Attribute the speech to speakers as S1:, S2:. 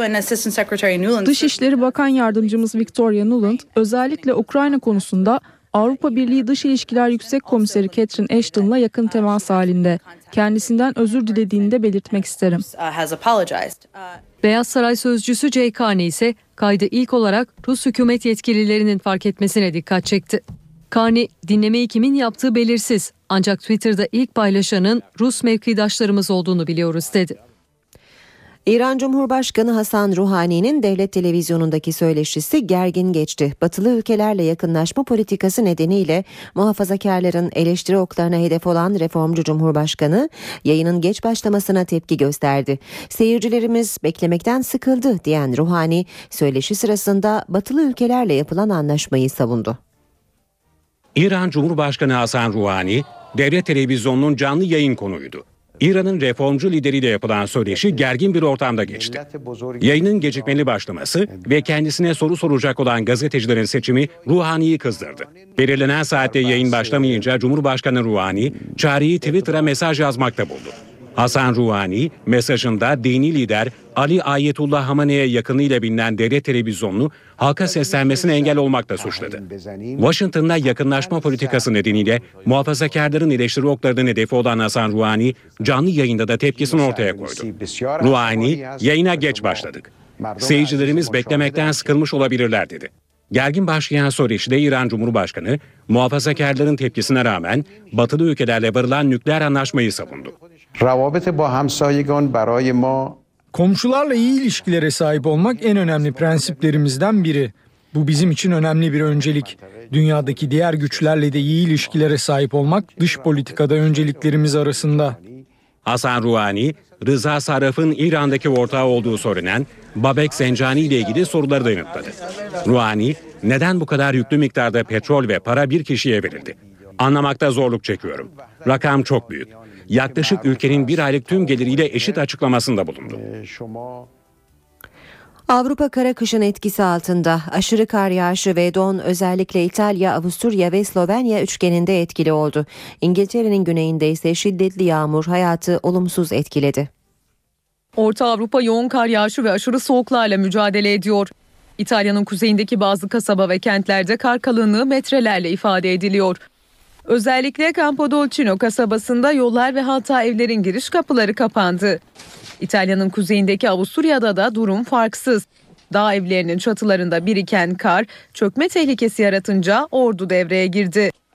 S1: Dışişleri Bakan Yardımcımız Victoria Nuland özellikle Ukrayna konusunda Avrupa Birliği Dış İlişkiler Yüksek Komiseri Catherine Ashton'la yakın temas halinde. Kendisinden özür dilediğini de belirtmek isterim.
S2: Beyaz Saray sözcüsü Jay Carney ise kaydı ilk olarak Rus hükümet yetkililerinin fark etmesine dikkat çekti. Carney, dinlemeyi kimin yaptığı belirsiz ancak Twitter'da ilk paylaşanın Rus mevkidaşlarımız olduğunu biliyoruz dedi.
S3: İran Cumhurbaşkanı Hasan Ruhani'nin devlet televizyonundaki söyleşisi gergin geçti. Batılı ülkelerle yakınlaşma politikası nedeniyle muhafazakarların eleştiri oklarına hedef olan reformcu Cumhurbaşkanı yayının geç başlamasına tepki gösterdi. Seyircilerimiz beklemekten sıkıldı diyen Ruhani söyleşi sırasında batılı ülkelerle yapılan anlaşmayı savundu.
S4: İran Cumhurbaşkanı Hasan Ruhani devlet televizyonunun canlı yayın konuydu. İran'ın reformcu lideriyle yapılan söyleşi gergin bir ortamda geçti. Yayının gecikmeli başlaması ve kendisine soru soracak olan gazetecilerin seçimi Ruhani'yi kızdırdı. Belirlenen saatte yayın başlamayınca Cumhurbaşkanı Ruhani çareyi Twitter'a mesaj yazmakta buldu. Hasan Ruhani mesajında dini lider Ali Ayetullah Hamane'ye yakınıyla bilinen devlet televizyonunu halka seslenmesine engel olmakla suçladı. Washington'da yakınlaşma politikası nedeniyle muhafazakarların eleştiri oklarının hedefi olan Hasan Ruhani canlı yayında da tepkisini ortaya koydu. Ruhani yayına geç başladık. Seyircilerimiz beklemekten sıkılmış olabilirler dedi. Gergin başlayan söyleşide İran Cumhurbaşkanı muhafazakarların tepkisine rağmen batılı ülkelerle varılan nükleer anlaşmayı savundu.
S5: Komşularla iyi ilişkilere sahip olmak en önemli prensiplerimizden biri. Bu bizim için önemli bir öncelik. Dünyadaki diğer güçlerle de iyi ilişkilere sahip olmak dış politikada önceliklerimiz arasında.
S4: Hasan Ruhani, Rıza Sarraf'ın İran'daki ortağı olduğu söylenen Babek Zencani ile ilgili soruları da yanıtladı. Ruhani, neden bu kadar yüklü miktarda petrol ve para bir kişiye verildi? Anlamakta zorluk çekiyorum. Rakam çok büyük. Yaklaşık ülkenin bir aylık tüm geliriyle eşit açıklamasında bulundu.
S3: Avrupa kara kışın etkisi altında aşırı kar yağışı ve don özellikle İtalya, Avusturya ve Slovenya üçgeninde etkili oldu. İngiltere'nin güneyinde ise şiddetli yağmur hayatı olumsuz etkiledi.
S6: Orta Avrupa yoğun kar yağışı ve aşırı soğuklarla mücadele ediyor. İtalya'nın kuzeyindeki bazı kasaba ve kentlerde kar kalınlığı metrelerle ifade ediliyor. Özellikle Campodolcino kasabasında yollar ve hatta evlerin giriş kapıları kapandı. İtalya'nın kuzeyindeki Avusturya'da da durum farksız. Dağ evlerinin çatılarında biriken kar çökme tehlikesi yaratınca ordu devreye girdi.